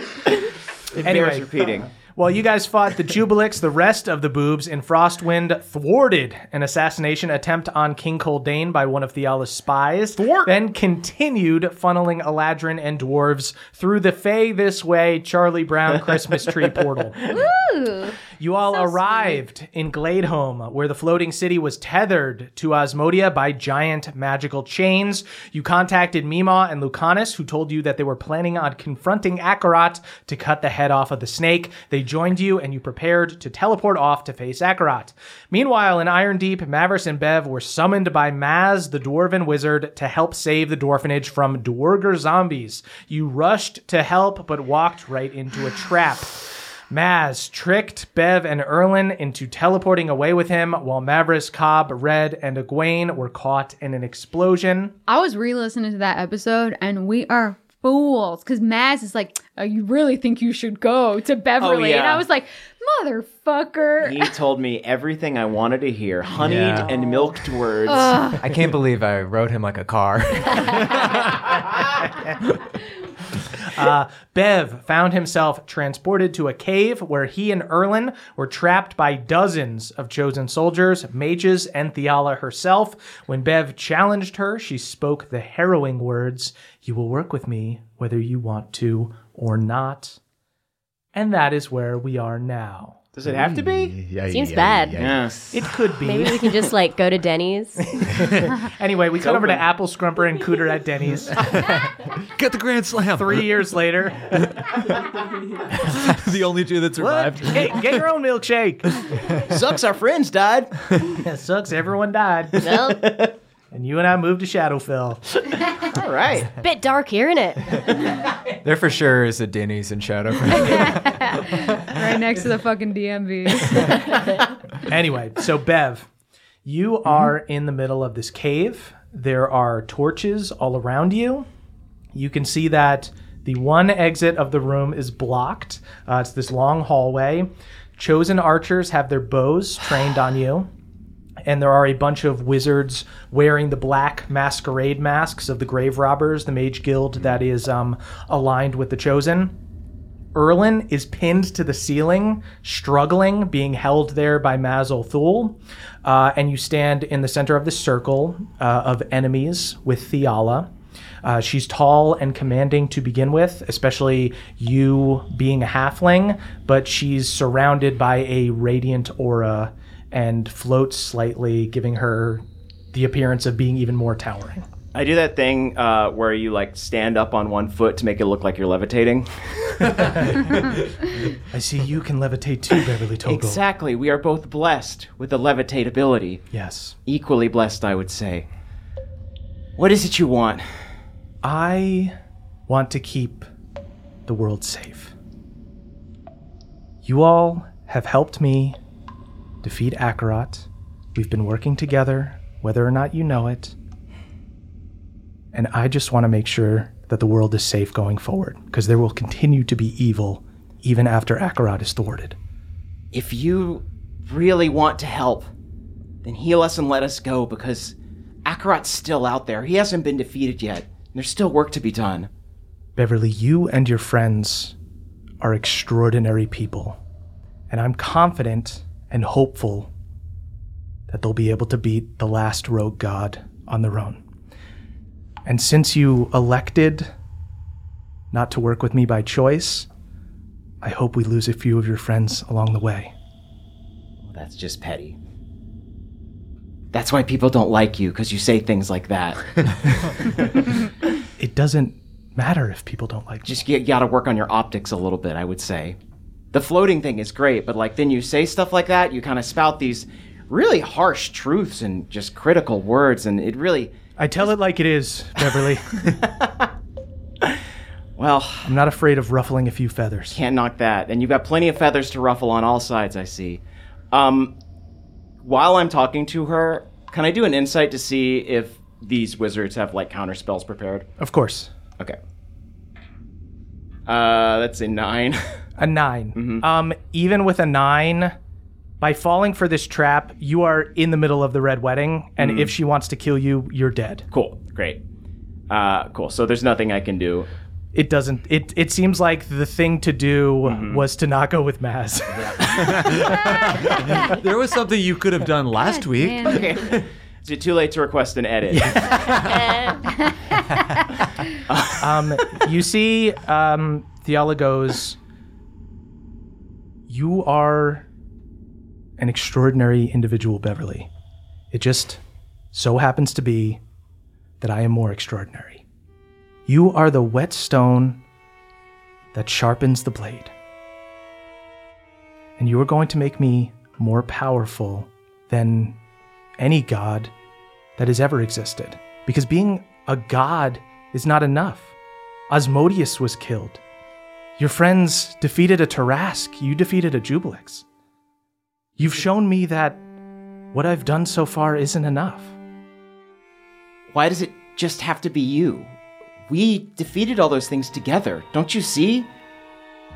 Bears anyway, repeating. while you guys fought the Jubilix, the rest of the boobs in Frostwind thwarted an assassination attempt on King Coldane by one of Theala's spies. Thwart! Then continued funneling Eladrin and dwarves through the Fey this way, Charlie Brown Christmas tree portal. You all arrived in Gladeholm, where the floating city was tethered to Osmodia by giant magical chains. You contacted Mima and Lucanus, who told you that they were planning on confronting Akarat to cut the head off of the snake. They joined you, and you prepared to teleport off to face Akarat. Meanwhile, in Iron Deep, Mavericks and Bev were summoned by Maz, the dwarven wizard, to help save the dwarfenage from Dwarger zombies. You rushed to help, but walked right into a trap. Maz tricked Bev and Erlin into teleporting away with him while Mavris, Cobb, Red, and Egwene were caught in an explosion. I was re-listening to that episode, and we are fools because Maz is like, oh, "You really think you should go to Beverly?" And yeah. I was like, "Motherfucker!" He told me everything I wanted to hear, honeyed Yeah. and milked words. I can't believe I rode him like a car. Uh, Bev found himself transported to a cave where he and Erlin were trapped by dozens of chosen soldiers, mages, and Theala herself. When Bev challenged her, she spoke the harrowing words, You will work with me whether you want to or not. And that is where we are now. Does it have to be? Seems bad. Yes. It could be. Maybe we can just like go to Denny's. Anyway, we cut over to Apple Scrumper and Cooter at Denny's Get the grand slam. three years later. the only two that survived. Get, get your own milkshake. Sucks our friends died. That sucks. Everyone died. well, And you and I moved to Shadowfell. All right. bit dark here, isn't it? there for sure is a Denny's in Shadowfell. right next to the fucking DMV. Anyway, so Bev, you are in the middle of this cave. There are torches all around you. You can see that the one exit of the room is blocked. Uh, it's this long hallway. Chosen archers have their bows trained on you. and there are a bunch of wizards wearing the black masquerade masks of the grave robbers, the mage guild that is um, aligned with the chosen. Erlin is pinned to the ceiling, struggling, being held there by Mazul Thul. Uh, and you stand in the center of the circle uh, of enemies with Theala. Uh, she's tall and commanding to begin with, especially you being a halfling, but she's surrounded by a radiant aura and floats slightly, giving her the appearance of being even more towering. I do that thing uh, where you like stand up on one foot to make it look like you're levitating. I see you can levitate too, Beverly Togo. Exactly. We are both blessed with the levitate ability. Yes. Equally blessed, I would say. What is it you want? I want to keep the world safe. You all have helped me defeat Akarat. We've been working together, whether or not you know it. And I just want to make sure that the world is safe going forward, because there will continue to be evil even after Akarat is thwarted. If you really want to help, then heal us and let us go because Akarat's still out there. He hasn't been defeated yet. There's still work to be done. Beverly, you and your friends are extraordinary people, and I'm confident and hopeful that they'll be able to beat the last rogue god on their own. And since you elected not to work with me by choice, I hope we lose a few of your friends along the way. Well, that's just petty. That's why people don't like you because you say things like that. It doesn't matter if people don't like you. just you gotta work on your optics a little bit, I would say. The floating thing is great, but like then you say stuff like that, you kind of spout these really harsh truths and just critical words, and it really, I tell it like it is, Beverly. well, I'm not afraid of ruffling a few feathers. can't knock that. And you've got plenty of feathers to ruffle on all sides, I see. Um, while I'm talking to her, can I do an insight to see if these wizards have like counter spells prepared? Of course. Okay. Uh, that's a nine. A 9 Um, even with a nine, by falling for this trap, you are in the middle of the red wedding, and if she wants to kill you, you're dead. cool, great. Uh, cool. So there's nothing I can do. It doesn't. It it seems like the thing to do was to not go with Maz. There was something you could have done last week. Man, Okay. Is it too late to request an edit? um, you see, um, Theala goes. You are an extraordinary individual, Beverly. It just so happens to be that I am more extraordinary. You are the whetstone that sharpens the blade. And you are going to make me more powerful than any god that has ever existed. Because being a god is not enough. Osmodius was killed. Your friends defeated a Tarask. You defeated a Jubilix. You've shown me that what I've done so far isn't enough. Why does it just have to be you? We defeated all those things together. Don't you see?